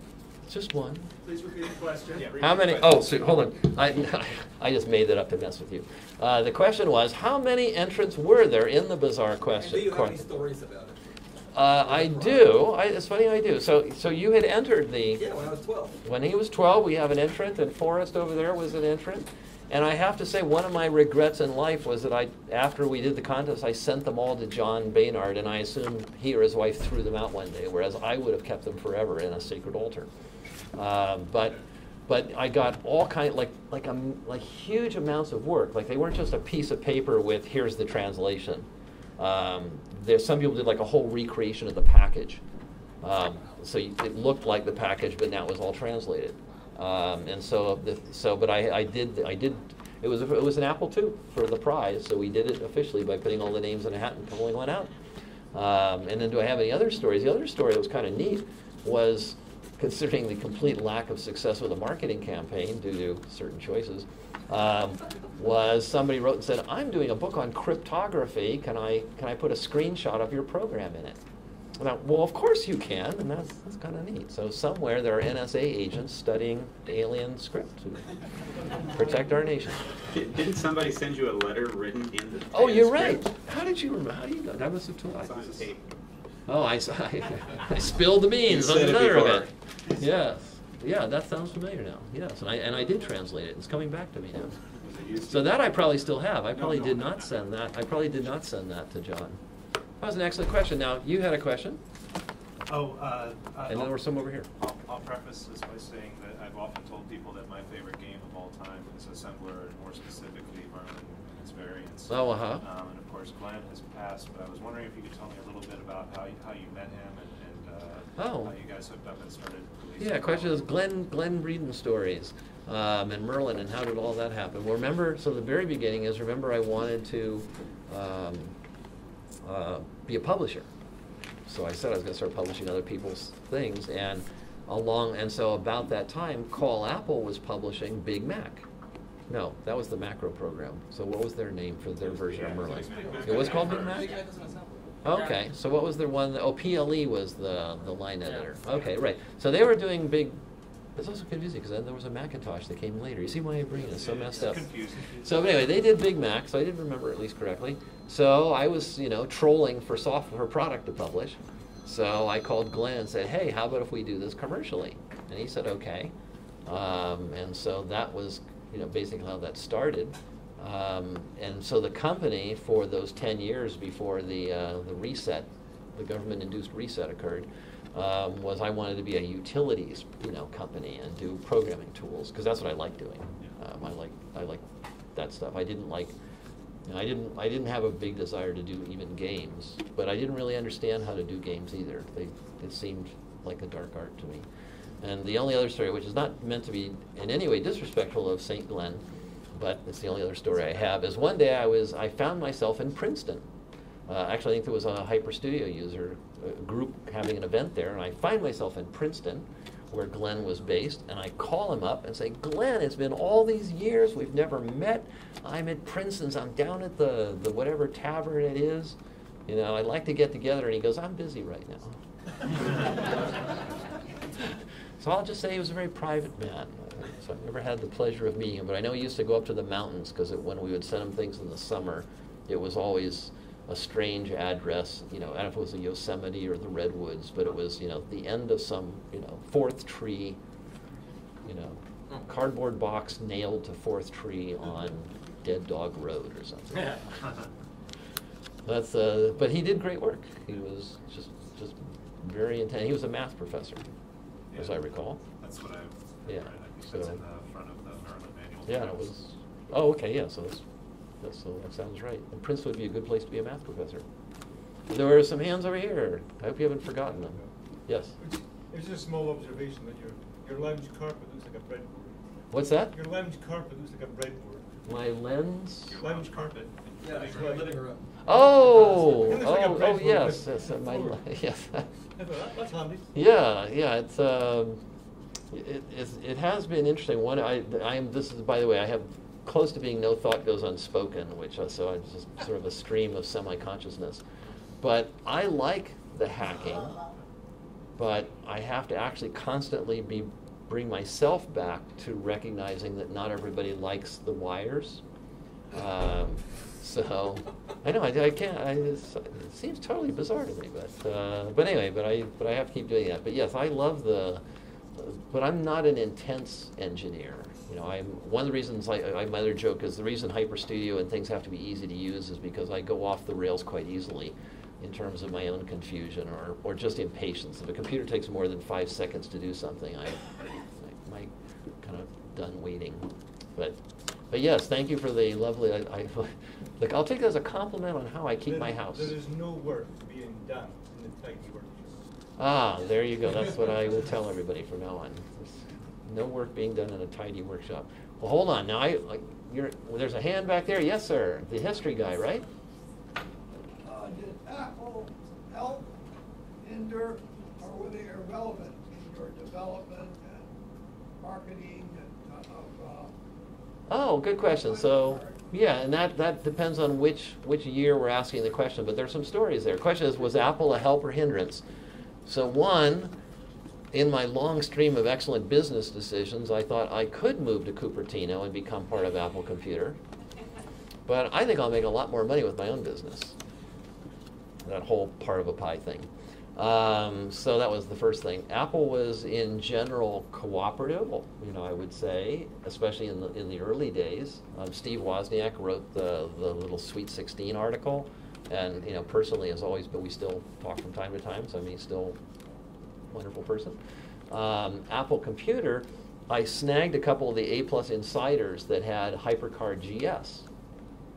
Just one. Please repeat the question. How many? Oh, so, hold on. I, I just made that up to mess with you. Uh, the question was, how many entrants were there in the bizarre And question? do you have any stories about it? Uh, I do. I, it's funny, I do. So, so you had entered the. Yeah, when I was 12. When he was 12, we have an entrant, and Forrest over there was an entrant. And I have to say, one of my regrets in life was that I, after we did the contest, I sent them all to John Baynard, and I assumed he or his wife threw them out one day, whereas I would have kept them forever in a sacred altar. Um, but, but I got all kind like like um, like huge amounts of work. Like they weren't just a piece of paper with here's the translation. Um, there's some people did like a whole recreation of the package. Um, so you, it looked like the package, but now it was all translated. Um, and so, the, so, but I, I did, I did. It was, a, it was an Apple II for the prize, so we did it officially by putting all the names in a hat and pulling one out. Um, and then, do I have any other stories? The other story that was kind of neat was, considering the complete lack of success with a marketing campaign due to certain choices, um, was somebody wrote and said, "I'm doing a book on cryptography. Can I, can I put a screenshot of your program in it?" And I, well, of course you can, and that's, that's kind of neat. So somewhere there are NSA agents studying alien script to protect our nation. Di- Didn't somebody send you a letter written in the Oh, you're right. How did you remember? How do you know? That was a tool. It's on tape. Oh, I, s- I- I spilled the beans on said it another event. Yes. Yeah, that sounds familiar now. Yes, and I, and I did translate it. It's coming back to me now. Was it used So that I probably still have. I probably no, did not send that. I probably did not send that to John. That was an excellent question. Now, you had a question, Oh, uh, uh, and then there was some over here. I'll, I'll preface this by saying that I've often told people that my favorite game of all time is Assembler, and more specifically Merlin and its variants. Oh, uh-huh. Um, and of course, Glen has passed, but I was wondering if you could tell me a little bit about how you, how you met him and, and uh, Oh. how you guys hooked up and started. releasing Yeah, question is. Glen Glen Bredon stories um, and Merlin and how did all that happen? Well, remember, so the very beginning is remember I wanted to um, uh, be a publisher. So I said I was going to start publishing other people's things, and along and so about that time, Call-A.P.P.L.E. was publishing Big Mac. No, that was the macro program. So what was their name for their version of Merlin? It was called Big Mac. Big Mac doesn't. Okay, so what was their one? Oh, PLE was the the line editor. Okay, right. So they were doing big. It's also confusing because then there was a Macintosh that came later. You see why my brain is so messed up. Confusing. So anyway, they did Big Mac, so I didn't remember at least correctly. So I was, you know, trolling for software for product to publish. So I called Glen and said, "Hey, how about if we do this commercially?" And he said, "Okay." Um, and so that was, you know, basically how that started. Um, and so the company, for those 10 years before the, uh, the reset, the government-induced reset occurred, um, was I wanted to be a utilities, you know, company and do programming tools because that's what I like doing. Um, I like I like that stuff. I didn't like. you know, I didn't. I didn't have a big desire to do even games, but I didn't really understand how to do games either. They it seemed like a dark art to me. And the only other story, which is not meant to be in any way disrespectful of St. Glen, but it's the only other story I have, is one day I was I found myself in Princeton. Uh, actually, I think there was a HyperStudio user group having an event there, and I find myself in Princeton, where Glen was based, and I call him up and say, Glen, it's been all these years, we've never met. I'm at Princeton's, I'm down at the, the whatever tavern it is. You know, I'd like to get together, and he goes, I'm busy right now. so I'll just say he was a very private man. So I've never had the pleasure of meeting him, but I know he used to go up to the mountains because when we would send him things in the summer, it was always a strange address. You know, I don't know if it was the Yosemite or the Redwoods, but it was you know the end of some you know fourth tree. You know, cardboard box nailed to fourth tree on Dead Dog Road or something. That's uh, but he did great work. He was just just very intense. He was a math professor, as I recall. That's what I. Yeah, read. I think so- that's in the front of the Merlin manual. Yeah, it was. Oh, okay, yeah. So that's, that's so that sounds right. And Princeton would be a good place to be a math professor. There are some hands over here. I hope you haven't forgotten them. Yes. It's, it's just a small observation that your, your lounge carpet looks like a breadboard. What's that? Your lounge carpet looks like a breadboard. My lens. Your lounge carpet. Yeah, Looks for the living room. Oh, It like oh, oh, yes, yes, uh, my, yes. I thought, "That- That's handy. Yeah, yeah, it's um, it, it's, it has been interesting. One, I, I am. This is, by the way, I have close to being no thought goes unspoken, which uh, so it's just sort of a stream of semi-consciousness. But I like the hacking, but I have to actually constantly be bring myself back to recognizing that not everybody likes the wires. Um, so I know I, I can't. I, it seems totally bizarre to me, but uh, but anyway, but I but I have to keep doing that. But yes, I love the. But I'm not an intense engineer. You know, I'm one of the reasons I, I my other joke is the reason HyperStudio and things have to be easy to use is because I go off the rails quite easily in terms of my own confusion or, or just impatience. If a computer takes more than five seconds to do something, I, I might kind of done waiting. But but yes, thank you for the lovely. I, I look. I'll take it as a compliment on how I keep There- my house. There is no work being done in the tidy workshop. Ah, there you go. That's what I will tell everybody from now on. No work being done in a tidy workshop. Well, hold on. Now, I like you're. Well, there's a hand back there. Yes, sir. The history guy, right? Uh, did Apple help, hinder, or were they irrelevant in your development and marketing and, uh, of, uh, Oh, good question. So, yeah, and that, that depends on which which year we're asking the question. But there's some stories there. Question is, was Apple a help or hindrance? So one, in my long stream of excellent business decisions, I thought I could move to Cupertino and become part of Apple Computer. But I think I'll make a lot more money with my own business. That whole part of a pie thing. Um, so that was the first thing. Apple was in general cooperative, you know, I would say, especially in the in the early days. Um, Steve Wozniak wrote the the little Sweet 16 article, and you know, personally, as always, but we still talk from time to time. So I mean, still wonderful person. Um, Apple Computer, I snagged a couple of the A plus inCiders that had HyperCard GS